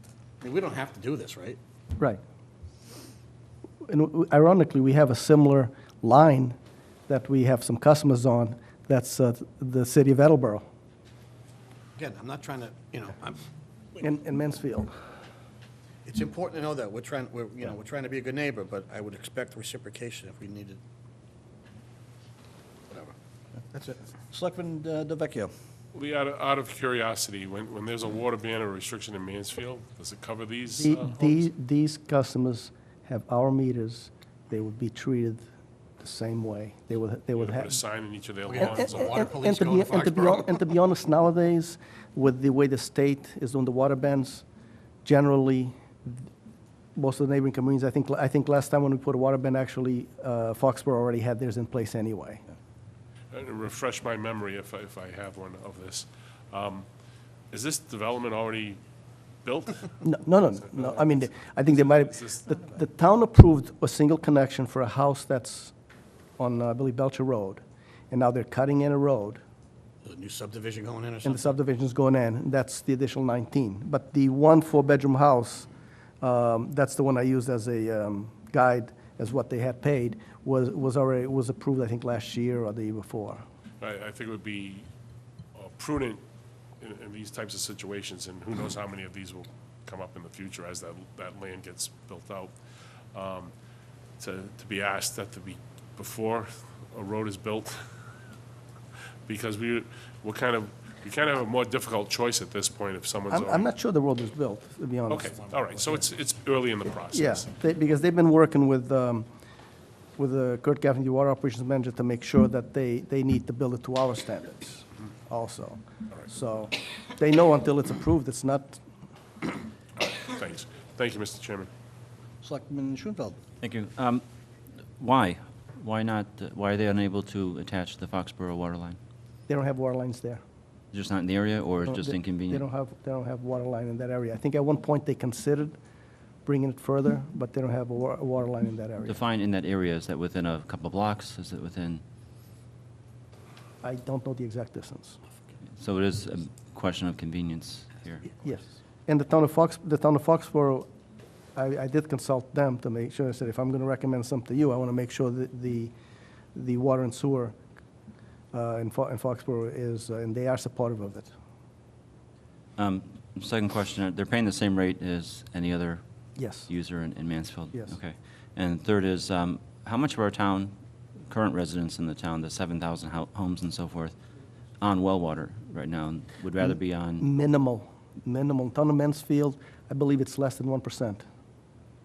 I mean, we don't have to do this, right? Right. And w- ironically, we have a similar line that we have some customers on, that's uh, the city of Attleboro Again, I'm not trying to, you know, I'm, in in Mansfield. it's important to know that we're trying, we're, you know, we're trying to be a good neighbor, but I would expect reciprocation if we needed. Whatever. That's it. Selectman uh, DeVecchio. Lee, out of, out of curiosity, when, when there's a water ban or restriction in Mansfield, does it cover these? The- uh, homes? the- These customers have our meters, they would be treated the same way. They would, they would Put a have. sign in each of their yeah. lawns? So water And- police and to going be- to and to be Foxborough. hon- And to be honest, nowadays, with the way the state is doing the water bans, generally, most of the neighboring communities, I think, I think last time when we put a water ban, actually, uh, Foxborough already had theirs in place anyway. Uh, Refresh my memory if, I- if I have one of this. Um, Is this development already built? No, no, no, no, I mean, the- I think they might, Is this- the, the town approved a single connection for a house that's on, uh, I believe, Belcher Road, and now they're cutting in a road, There's a new subdivision going in or and the something? subdivision's going in, and that's the additional 19. But the one four-bedroom house, um, that's the one I used as a um, guide, as what they had paid, was, was already, was approved, I think, last year or the year before. I, I think it would be uh, prudent in, in these types of situations, and who knows how many of these will come up in the future as that, that land gets built out, um, to, to be asked that to be, before a road is built, because we, we're kind of, we kind of have a more difficult choice at this point if someone's I'm, I'm already. not sure the road was built, to be honest. Okay, all right, so it's, it's early in the process. Yeah, they, because they've been working with, um, with uh, Kurt Gaffney, the water operations manager, to make sure that they, they need to build it to our standards also. So they know until it's approved, it's not, Thanks. Thank you, Mr. Chairman. Selectman Schoenfeld. Thank you. Um, Why? Why not, uh, why are they unable to attach the Foxborough water line? they don't have water lines there. Just not in the area, or it's just They- inconvenient? They don't have, they don't have water line in that area. I think at one point they considered bringing it further, but they don't have a wa- a water line in that area. Define in that area, is that within a couple of blocks? Is it within, I don't know the exact distance. so it is a question of convenience here. Yes. And the town of Fox, the town of Foxborough, I, I did consult them to make sure, I said, if I'm gonna recommend something to you, I wanna make sure that the, the water and sewer uh, in Fo- in Foxborough is, uh, and they are supportive of it. Um, Second question, uh, they're paying the same rate as any other Yes. user in in Mansfield? Yes. Okay. And third is, um, how much of our town, current residents in the town, the 7,000 ho- homes and so forth, on well water right now, and would Mm, rather be on? Minimal, minimal. Town of Mansfield, I believe it's less than one percent.